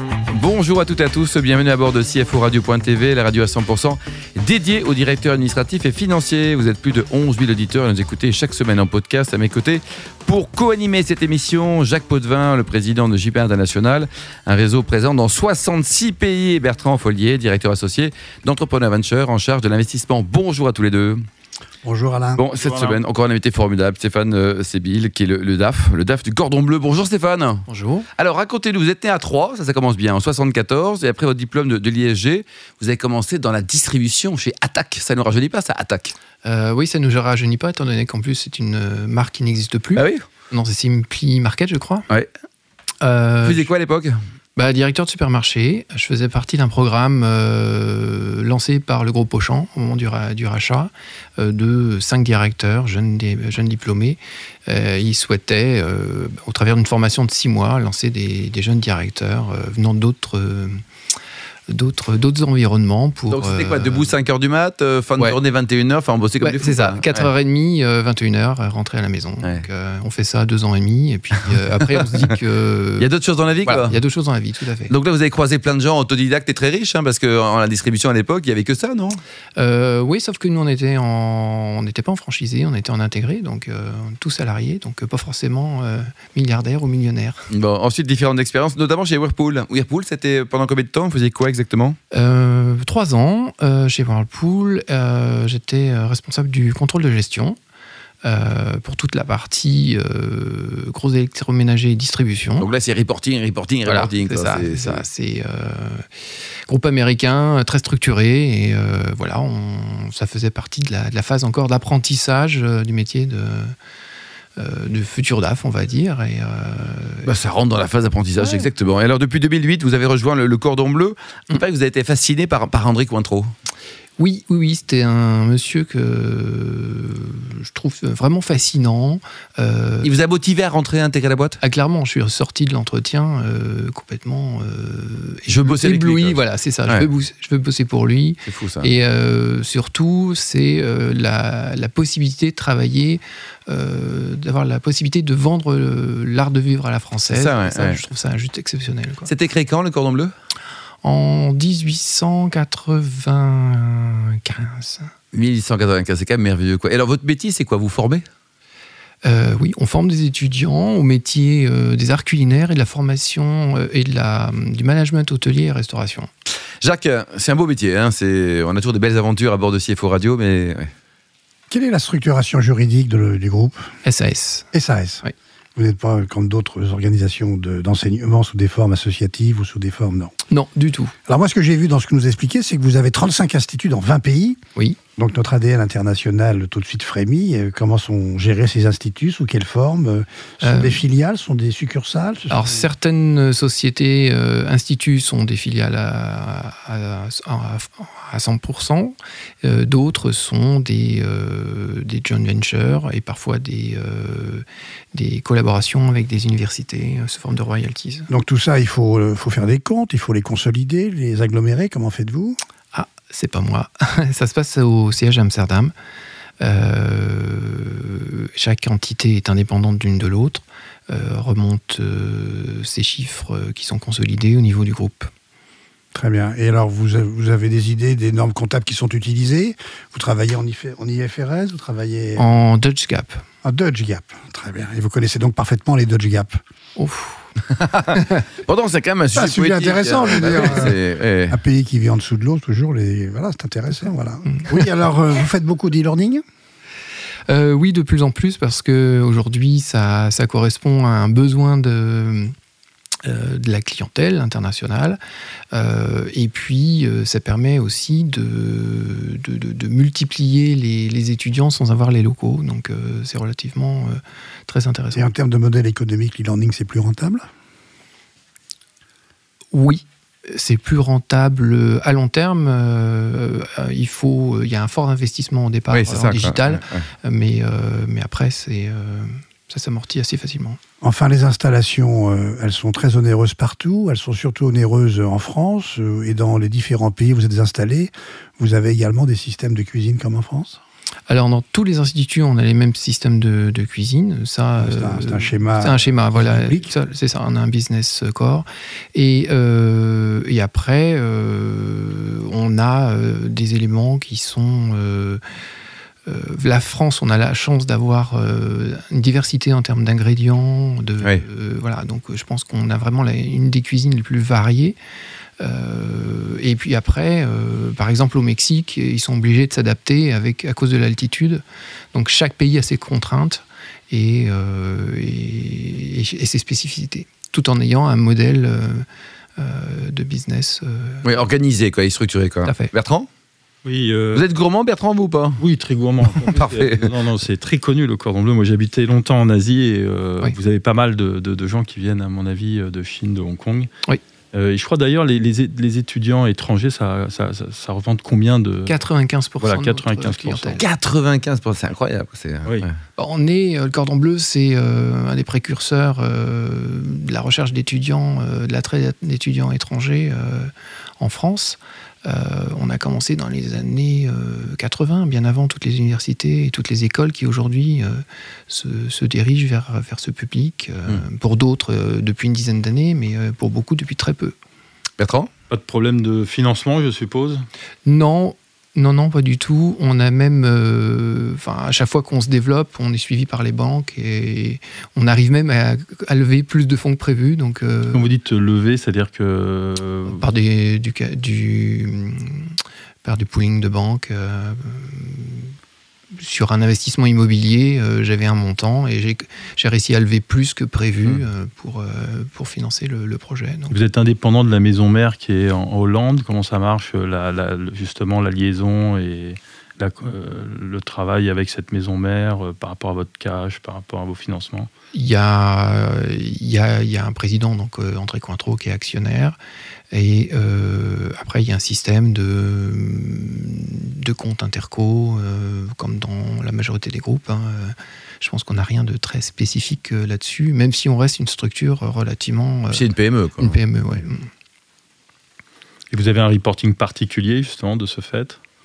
Bonjour à toutes et à tous, bienvenue à bord de CFO Radio.tv, la radio à 100% dédiée aux directeurs administratifs et financiers. Vous êtes plus de 11 000 auditeurs et nous écoutez chaque semaine en podcast à mes côtés. Pour co-animer cette émission, Jacques Potvin, le président de JP International, un réseau présent dans 66 pays, et Bertrand Follier, directeur associé d'Entrepreneur Venture en charge de l'investissement. Bonjour à tous les deux. Bonjour Alain. Bon, cette Voilà. semaine, encore un invité formidable, Stéphane euh, Sébil, qui est le, le DAF, le DAF du Cordon Bleu. Bonjour Stéphane. Bonjour. Alors racontez-nous, vous êtes né à Troyes, ça, ça commence bien, en 74, et après votre diplôme de, de l'ISG, vous avez commencé dans la distribution chez Attac. Ça ne nous rajeunit pas, ça, Attac Euh, oui, ça ne nous rajeunit pas, étant donné qu'en plus, c'est une euh, marque qui n'existe plus. Bah oui. Non, c'est Simply Market, je crois. Ouais. Euh, Vous faisiez quoi à l'époque bah, directeur de supermarché, je faisais partie d'un programme euh, lancé par le groupe Auchan au moment du, ra- du rachat euh, de cinq directeurs, jeunes, dé- jeunes diplômés. Euh, ils souhaitaient, euh, au travers d'une formation de six mois, lancer des, des jeunes directeurs euh, venant d'autres euh, d'autres d'autres environnements pour. Donc c'était quoi euh, Debout 5h du mat, euh, fin de ouais. journée 21h, enfin on bossait comme Ouais, des fous, c'est ça, quoi. 4h30, euh, 21h, euh, rentrer à la maison. Ouais. Donc, euh, on fait ça deux ans et demi, et puis euh, après on se dit que... Il y a d'autres choses dans la vie, Voilà, quoi il y a deux choses dans la vie, tout à fait. donc là, vous avez croisé plein de gens autodidactes et très riches, hein, parce que en la distribution à l'époque, il n'y avait que ça, non Euh, oui, sauf que nous, on était en... on n'était pas en franchisé, on était en intégré, donc euh, tout salarié, donc euh, pas forcément euh, milliardaire ou millionnaire. Bon, ensuite, différentes expériences, notamment chez Whirlpool. Whirlpool, c'était pendant combien de temps Vous faisiez quoi exactement Euh, trois ans euh, chez Whirlpool, euh, j'étais euh, responsable du contrôle de gestion. euh, pour toute la partie euh, gros électroménager et distribution. Donc là, c'est reporting, reporting, Voilà, reporting. c'est quoi. ça, C'est- c'est ça. C'est euh, groupe américain euh, très structuré et euh, voilà, on- ça faisait partie de la, de la phase encore d'apprentissage euh, du métier de, euh, de futur DAF, on va dire. Et, euh, Bah, ça rentre dans la phase d'apprentissage, Ouais. exactement. Et alors, depuis 2008, vous avez rejoint le, le cordon bleu. Il paraît que vous avez été fasciné par, par André Cointreau. Oui, oui, oui, c'était un monsieur que je trouve vraiment fascinant. Euh, Il vous a motivé à rentrer et intégrer la boîte ah, clairement, je suis sorti de l'entretien euh, complètement euh, Je veux bosser avec lui, ébloui. quoi. voilà, c'est ça. Ouais. Je, veux bous- je veux bosser pour lui. C'est fou, ça. Et euh, surtout, c'est euh, la, la possibilité de travailler, euh, d'avoir la possibilité de vendre euh, l'art de vivre à la française. C'est ça, ouais, ouais. Je trouve ça juste exceptionnel. quoi. C'était créé quand, le cordon bleu En 1895. 1895, c'est quand même merveilleux. Quoi. Et alors, votre métier, c'est quoi Vous formez euh, oui, on forme des étudiants au métier euh, des arts culinaires et de la formation euh, et de la, du management hôtelier et restauration. Jacques, euh, c'est un beau métier. hein, c'est- On a toujours des belles aventures à bord de CFO Radio, mais ouais. Quelle est la structuration juridique de le- du groupe SAS. SAS Oui. Vous n'êtes pas comme d'autres organisations de- d'enseignement sous des formes associatives ou sous des formes, non. Non, du tout. Alors moi, ce que j'ai vu dans ce que nous expliquez, c'est que vous avez 35 instituts dans 20 pays. Oui. Donc notre ADN international tout de suite frémit. Euh, Comment sont gérés ces instituts Sous quelle forme Euh, Ce sont Euh, des filiales Ce sont des succursales Ce sont Alors des- certaines sociétés, euh, instituts sont des filiales à, à- à- à 100%, euh, d'autres sont des, euh, des joint ventures et parfois des, euh, des collaborations avec des universités euh, sous forme de royalties. Donc tout ça, il faut, euh, faut faire des comptes, il faut les consolider, les agglomérer. Comment faites-vous Ah, c'est pas moi. Ça se passe au siège à Amsterdam. Euh, chaque entité est indépendante d'une de l'autre, euh, remonte euh, ces chiffres euh, qui sont consolidés au niveau du groupe. Très bien. Et alors, vous, a- vous avez des idées des normes comptables qui sont utilisées Vous travaillez en, IF en IFRS Vous travaillez en... En Dutch Gap. Dodge Gap Très bien. Et vous connaissez donc parfaitement les Dodge Gap. Ouf. Pourtant, c'est quand même un Ah, sujet, un sujet poétique, intéressant, je veux Bah dire, oui, c'est- ouais. Un pays qui vit en dessous de l'eau, toujours, les... voilà, c'est intéressant. Voilà. oui, alors, euh, vous faites beaucoup d'e-learning Euh, oui, de plus en plus, parce que aujourd'hui, ça, ça correspond à un besoin de, euh, de la clientèle internationale. Euh, et puis, euh, ça permet aussi de, de, de- de multiplier les, les étudiants sans avoir les locaux. Donc, euh, c'est relativement euh, très Et intéressant. en termes de modèle économique, l'e-learning, c'est plus rentable Oui. C'est plus rentable à long terme. euh, euh, il faut, il y a un fort investissement au départ Oui, euh, c'est en ça, quoi. digital, Ouais, ouais. mais euh, mais après c'est euh, ça s'amortit assez facilement. Enfin, les installations, euh, elles sont très onéreuses partout. Elles sont surtout onéreuses en France euh, et dans les différents pays où vous êtes installés. Vous avez également des systèmes de cuisine comme en France Alors, dans tous les instituts, on a les mêmes systèmes de, de cuisine. Ça, C'est un- c'est un euh, schéma. C'est un schéma, voilà. public. Ça, C'est ça, on a un business euh, core. Et, euh, et après, euh, on a euh, des éléments qui sont. euh, euh, la France, on a la chance d'avoir euh, une diversité en termes d'ingrédients. De, Oui. euh, voilà, donc euh, je pense qu'on a vraiment la- une des cuisines les plus variées. Euh, et puis après, euh, par exemple au Mexique, ils sont obligés de s'adapter avec à cause de l'altitude. Donc chaque pays a ses contraintes et, euh, et- et- et ses spécificités, tout en ayant un modèle euh, euh, de business. euh, Oui, organisé, quoi, et structuré. Quoi. Tout à fait. Bertrand Oui, euh, Vous êtes gourmand, Bertrand, vous ou pas oui, très gourmand. En plus, Parfait. euh, Non, non, c'est très connu le cordon bleu. Moi, j'habitais longtemps en Asie et euh, Oui. vous avez pas mal de, de- de gens qui viennent, à mon avis, euh, de Chine, de Hong Kong. Oui. Euh, et je crois d'ailleurs les, les, é- les étudiants étrangers, ça, ça, ça, ça représente combien de 95% Voilà, de notre 95%. clientèle. 95%, c'est incroyable. c'est- Oui. ouais. On est, euh, le cordon bleu, c'est euh, un des précurseurs euh, de la recherche d'étudiants, euh, de l'attrait d'étudiants étrangers euh, en France. Euh, on a commencé dans les années euh, 80, bien avant toutes les universités et toutes les écoles qui aujourd'hui euh, se, se dirigent vers, vers ce public. euh, Pour d'autres, euh, depuis une dizaine d'années, mais euh, pour beaucoup, depuis très peu. Bertrand Pas de problème de financement, je suppose. Non, non, non, pas du tout. On a même, euh, enfin, à chaque fois qu'on se développe, on est suivi par les banques et on arrive même à, à lever plus de fonds que prévu. Donc, euh, Quand vous dites lever, c'est-à-dire que euh, par des, du, ca- du, par du pooling de banque. euh, sur un investissement immobilier, euh, j'avais un montant et j'ai- j'ai réussi à lever plus que prévu Mmh. euh, pour, euh, pour financer le, le projet. Donc, vous êtes indépendant de la maison mère qui est en Hollande. Comment ça marche, euh, la- la- le- justement, la liaison et la- euh, le travail avec cette maison mère euh, par rapport à votre cash, par rapport à vos financements Il y a, euh, il y a, il y a un président, donc euh, André Cointreau, qui est actionnaire. Et euh, après, il y a un système de, de comptes interco, euh, comme dans la majorité des groupes. hein. Euh, Je pense qu'on n'a rien de très spécifique euh, là-dessus, même si on reste une structure euh, relativement. euh, C'est une PME. Quoi. une E. PME, ouais. Et vous avez un reporting particulier justement de ce fait